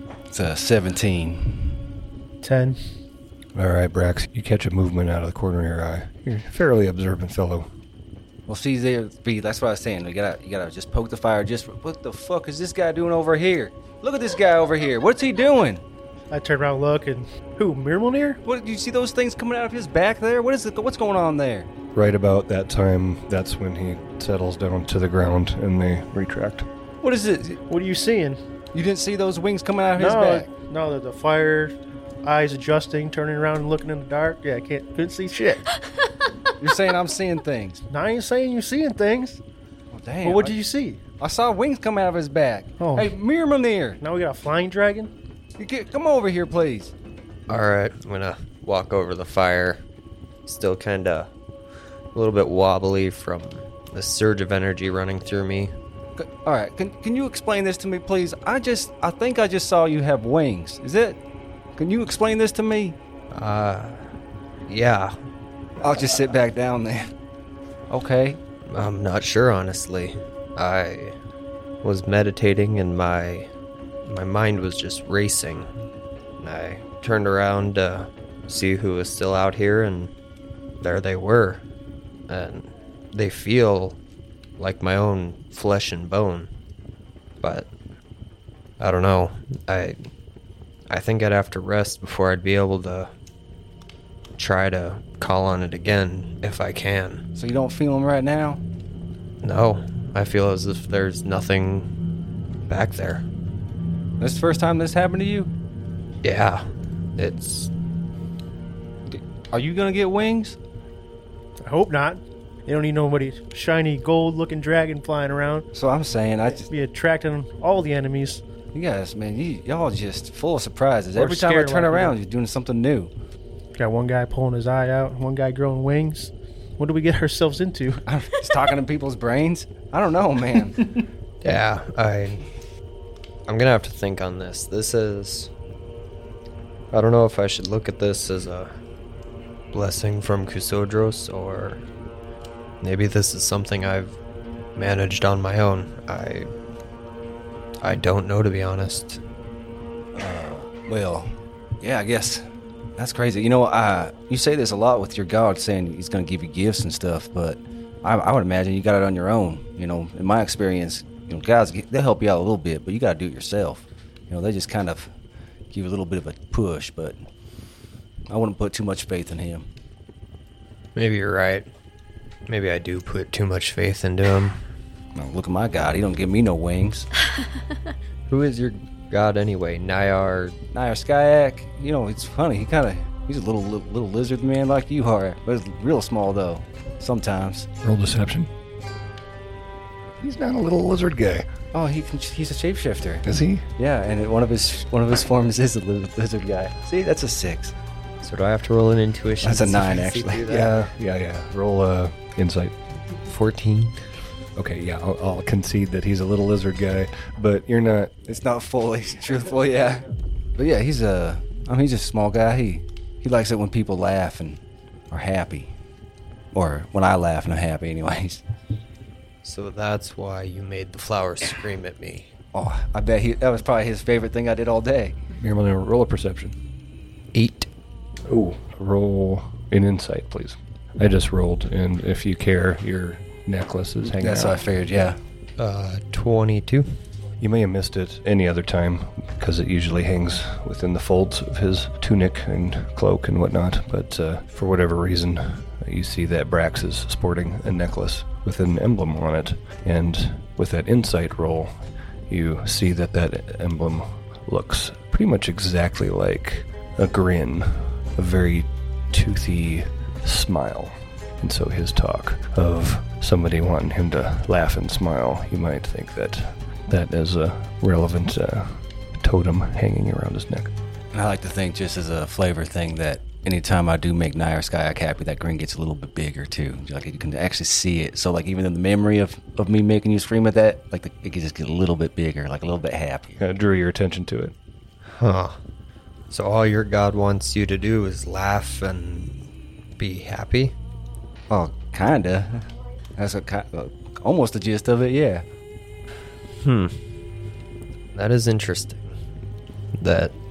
It's a 17. 10. All right, Brax, you catch a movement out of the corner of your eye. You're a fairly observant fellow. Well, see, there, B. That's what I was saying. You gotta, you gotta just poke the fire. Just what the fuck is this guy doing over here? Look at this guy over here. What's he doing? I turn around, look, and who? Mirmalnir? What do you see those things coming out of his back there? What is it? What's going on there? Right about that time, that's when he settles down to the ground and they retract. What is it? What are you seeing? You didn't see those wings coming out of his no, back? no, the, the fire, eyes adjusting, turning around and looking in the dark. Yeah, I can't couldn't see shit. You're saying I'm seeing things. now I ain't saying you're seeing things. Well, damn. But what do I- you see? I saw wings come out of his back. Oh. Hey, Mirmanir, Now we got a flying dragon. you get, come over here, please. All right, I'm gonna walk over the fire. Still kind of a little bit wobbly from the surge of energy running through me. C- All right, can, can you explain this to me, please? I just, I think I just saw you have wings. Is it? Can you explain this to me? Uh, yeah, I'll just sit back down then. Okay. I'm not sure honestly. I was meditating and my my mind was just racing. And I turned around to see who was still out here and there they were. And they feel like my own flesh and bone. But I don't know. I I think I'd have to rest before I'd be able to try to call on it again if I can. So you don't feel them right now? No, I feel as if there's nothing back there. This is the first time this happened to you? Yeah, it's. Are you gonna get wings? I hope not. You don't need nobody shiny gold looking dragon flying around. So I'm saying, I just, Be attracting all the enemies. you guys, man, you, y'all just full of surprises. We're Every time I scared turn like we around, are. you're doing something new. Got one guy pulling his eye out, one guy growing wings. What do we get ourselves into? I'm just talking to people's brains. I don't know, man. Yeah, I. I'm gonna have to think on this. This is. I don't know if I should look at this as a blessing from Kusodros or maybe this is something I've managed on my own. I. I don't know to be honest. well, yeah, I guess That's crazy. You know, I you say this a lot with your god saying he's going to give you gifts and stuff, but I, I would imagine you got it on your own. You know, in my experience, you know, guys they'll help you out a little bit, but you got to do it yourself. You know, they just kind of give you a little bit of a push, but I wouldn't put too much faith in him. Maybe you're right. Maybe I do put too much faith into him. Now, look at my god; he don't give me no wings. Who is your god anyway? Nyar. Nair Skyak, you know, it's funny. He kind of he's a little li- little lizard man like you are, but it's real small though. Sometimes. Roll deception. He's not a little lizard guy, Oh, he can, he's a shapeshifter. is he? Yeah, and it, one of his one of his forms is a li- lizard guy. See, that's a six. So do I have to roll an intuition? That's a to see if nine, I see actually. through that? Yeah, yeah, yeah. Roll uh, insight. 14. Okay, yeah, I'll, I'll concede that he's a little lizard guy, but you're not. It's not fully truthful, yeah. But yeah, he's a I mean, he's just a small guy. He he likes it when people laugh and are happy, or when I laugh and I'm happy, anyways. So that's why you made the flower scream at me. Oh, I bet he that was probably his favorite thing I did all day. Mirmalina, roll a perception. Eight. Ooh, roll an insight, please. I just rolled, and if you care, your necklace is hanging That's out. what I figured. Yeah. Uh, 22. You may have missed it any other time because it usually hangs within the folds of his tunic and cloak and whatnot. But uh, for whatever reason, you see that Brax is sporting a necklace with an emblem on it. And with that insight roll, you see that that emblem looks pretty much exactly like a grin, a very toothy smile. And so his talk of somebody wanting him to laugh and smile, you might think that that is a relevant uh, totem hanging around his neck. And I like to think, just as a flavor thing, that anytime I do make Nair Sky happy, that grin gets a little bit bigger too. Like you can actually see it. So like even in the memory of, of me making you scream at that, like the, it can just get a little bit bigger, like a little bit happier. Kind of drew your attention to it. Huh. So all your god wants you to do is laugh and be happy? Oh, kinda. That's a ki- uh, almost the gist of it. Yeah. Hmm. That is interesting. That